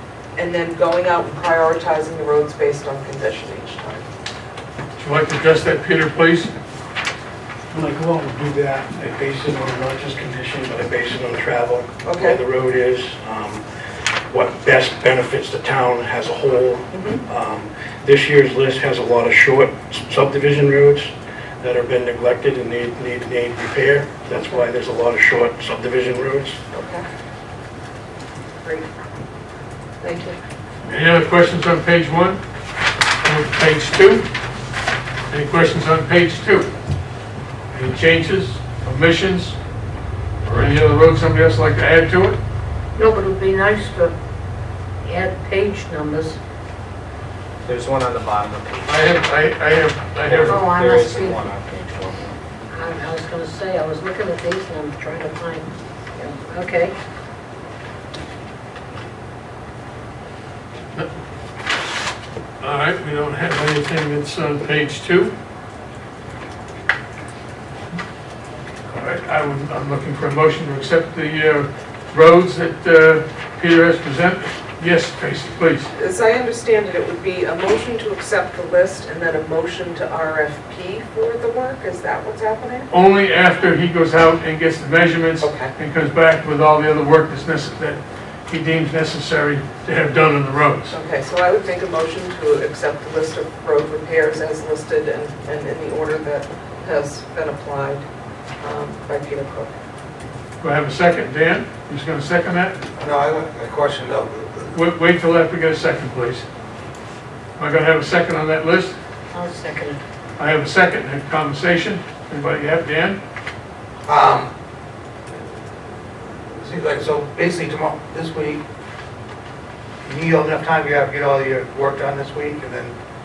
and then going out and prioritizing the roads based on condition each time. Would you like to address that, Peter, please? When I go out and do that, I base it on not just condition, but I base it on travel, Okay. where the road is, um, what best benefits the town as a whole. Mm-hmm. Um, This year's list has a lot of short subdivision roads that have been neglected and need, need, need repair. That's why there's a lot of short subdivision roads. Okay. Great. Thank you. Any other questions on page one? Or page two? Any questions on page two? Any changes, omissions, or any other road somebody else would like to add to it? No, but it would be nice to add page numbers. There's one on the bottom of page. I have, I I have, I have, Oh, I There must is be- one on page one. I I was gonna say, I was looking at these and I'm trying to find, yeah, okay. all right, we don't have anything that's on page two. All right, I would, I'm looking for a motion to accept the uh, roads that uh, Peter has presented. Yes, Tracy, please. As I understand it, it would be a motion to accept the list and then a motion to RFP for the work, is that what's happening? Only after he goes out and gets the measurements Okay. and comes back with all the other work that's necess, that he deems necessary to have done on the roads. Okay, so I would make a motion to accept the list of road repairs as listed and, and in the order that has been applied um, by Peter Cook. Do I have a second? Dan, who's gonna second that? No, I want a question though. Wait, wait till after we get a second, please. Am I gonna have a second on that list? I'll second it. I have a second, have conversation. Anybody have, Dan? Um, See, like, so basically tomorrow, this week, you need enough time, you have to get all your work done this week and then,